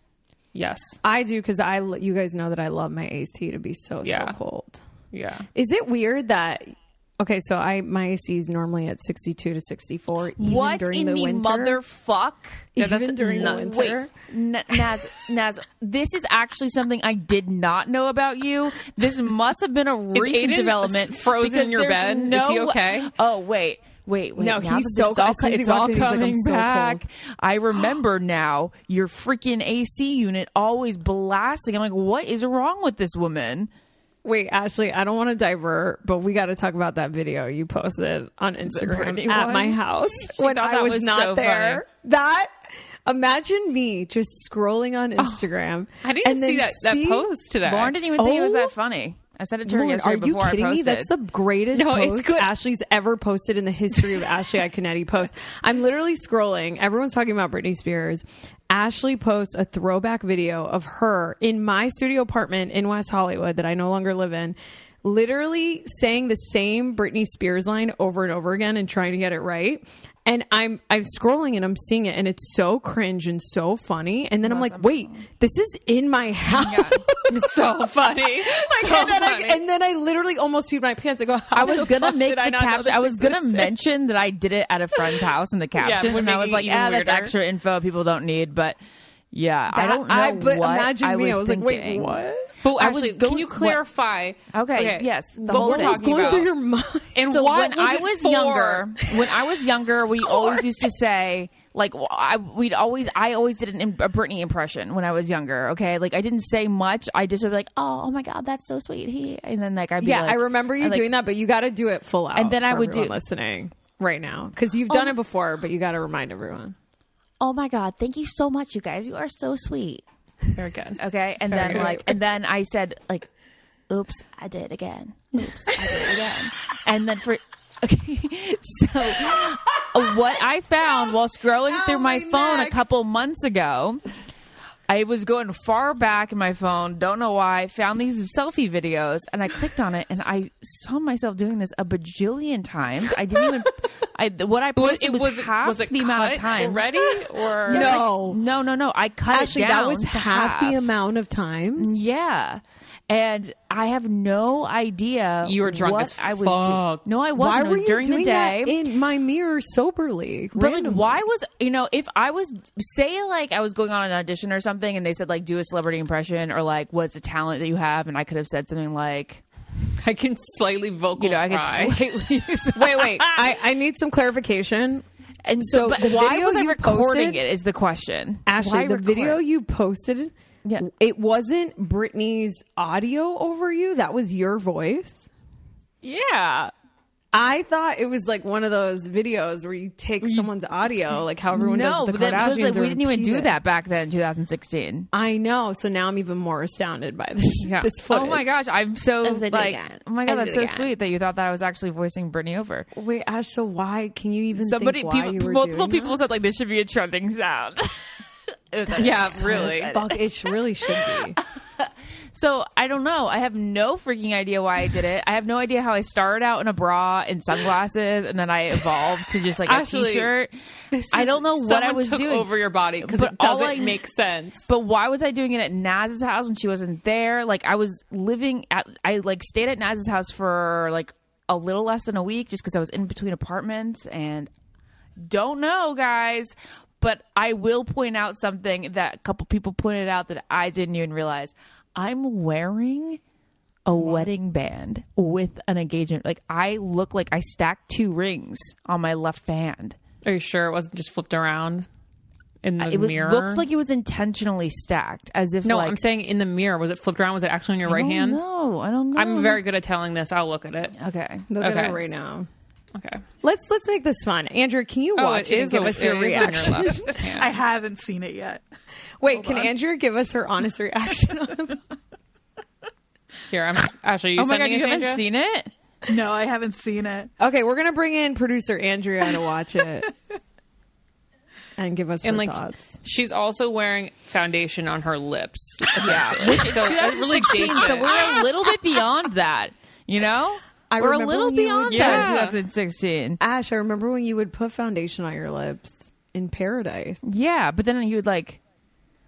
yes. I do because I, l- you guys know that I love my AC to be so Yeah. so cold. Yeah. Is it weird that? Okay, so I my AC is normally at sixty two to sixty four. what during in the, winter, motherfuck? Even during the winter. Wait, N- Naz, Naz, this is actually something I did not know about you. This must have been a recent Aiden development. frozen because in your there's bed? Is No, he okay? Oh wait, wait, wait. No, now he's that so- this all as soon as he it's walked all in, he's like, I'm coming so back. cold. I remember now. Your freaking AC unit always blasting. I'm like, what is wrong with this woman? Wait, Ashley, I don't want to divert, but we got to talk about that video you posted on Instagram Brandy at one? my house She when thought I that was, was not so there. That imagine me just scrolling on Instagram. Oh, I didn't and then see that, that see- post today. Lauren didn't even think it was Oh. that funny. I said it to her Lauren, yesterday are you before kidding I me? posted. That's the greatest No, post it's good. Ashley's ever posted in the history of Ashley Iconetti posts. I'm literally scrolling. Everyone's talking about Britney Spears. Ashley posts a throwback video of her in my studio apartment in West Hollywood that I no longer live in, literally saying the same Britney Spears line over and over again and trying to get it right. And I'm I'm scrolling and I'm seeing it and it's so cringe and so funny. And then I'm like, wait, this is in my house. It's so funny. Like, so and, then funny. I, and then I literally almost peed my pants. I go, I was gonna make the I not know caption. this I was gonna existed? mention that I did it at a friend's house in the caption, would and I make was it like, even "Ah, that's weirder." extra info people don't need." But yeah, I don't know I, but what imagine I me. was I was like, wait, thinking. what? but I was actually, going- can you clarify? Okay, yes, the What whole we're thing. What's talking going about. through your mind? and So why when I was it four? younger, when I was younger, we always used to say like wh- I we'd always I always did an, im- a Britney impression when I was younger. Okay, like I didn't say much. I just would be like, "Oh, oh my god, that's so sweet." He and then like I'd be yeah, like- I remember you I'd, like, doing that, but you got to do it full out. And then I for would everyone do- listening right now because you've done it before, but you got to remind everyone. oh my god, thank you so much, you guys. You are so sweet. Very good. Okay, and then Very like, and then I said like, "Oops, I did it again. Oops, I did it again." And then for okay, so what I found while scrolling through my, phone a couple months ago, I was going far back in my phone. Don't know why. Found these selfie videos, and I clicked on it, and I saw myself doing this a bajillion times. I didn't even. I what I Was posted it was, was it, half was it the amount of cut times. already or No. no, no, no. I cut Actually, it down that was to half, the amount of times. yeah. And I have no idea. You were drunk what as I was doing. fuck. No, I Why wasn't. It were was you during doing the day. that in my mirror soberly? but like, randomly? why was you know if I was say like I was going on an audition or something, and they said like do a celebrity impression or like what's a talent that you have, and I could have said something like I can slightly vocal you know I fry. could slightly Wait, wait. I, I need some clarification. and So so, but the why video was I you recording posted- it is the question. Ashley, Why the record? video you posted, Yeah. it wasn't Brittany's audio over you. That was your voice. yeah. I thought it was like one of those videos where you take someone's audio, like how everyone No, does but with the that, because, Kardashians. like, or we didn't even repeat do it. that back then, 2016. I know. So now I'm even more astounded by this. Yeah. This footage. Oh my gosh, I'm so was like, like, again. oh my god, I was that's so again. sweet that you thought that I was actually voicing Brittany over. Wait, Ash. So why can you even? Somebody, think why you people, were multiple doing people that? said like this should be a trending sound. it was actually- Yeah, really. Fuck, it sh- really should be. So I don't know. I have no freaking idea why I did it. I have no idea how I started out in a bra and sunglasses, and then I evolved to just like a Ashley, shirt. This I is- don't know what I someone was took doing over your body because But it all doesn't I- make sense. But why was I doing it at Naz's house when she wasn't there? Like I was living at I like stayed at Naz's house for like a little less than a week just because I was in between apartments and don't know, guys. But I will point out something that a couple people pointed out that I didn't even realize. I'm wearing a wedding band with an engagement. Like I look like I stacked two rings on my left hand. Are you sure it wasn't just flipped around in the It was, mirror? looked like it was intentionally stacked, as if no, like, I'm saying in the mirror. Was it flipped around? Was it actually on your right hand? Oh, No, I don't know. I'm very good at telling this. I'll look at it. okay. Look Okay. at it right now. Okay. Let's let's make this fun. Andrew, can you Oh, watch it it, is. and give a- us it your is on your reaction? left hand. I haven't seen it yet. Wait, can Andrea give us her honest reaction? on the- Here, I'm Ashley. Are you Oh my god, sending you it, haven't Andrea? seen it? No, I haven't seen it. okay, we're gonna bring in producer Andrea to watch it and give us her and like thoughts. she's also wearing foundation on her lips. Essentially. so it really dates So it. we're a little bit beyond that, you know. I we're a remember little when you beyond would- that in Yeah. 2016. Ash, I remember when you would put foundation on your lips in paradise. Yeah, but then he would like,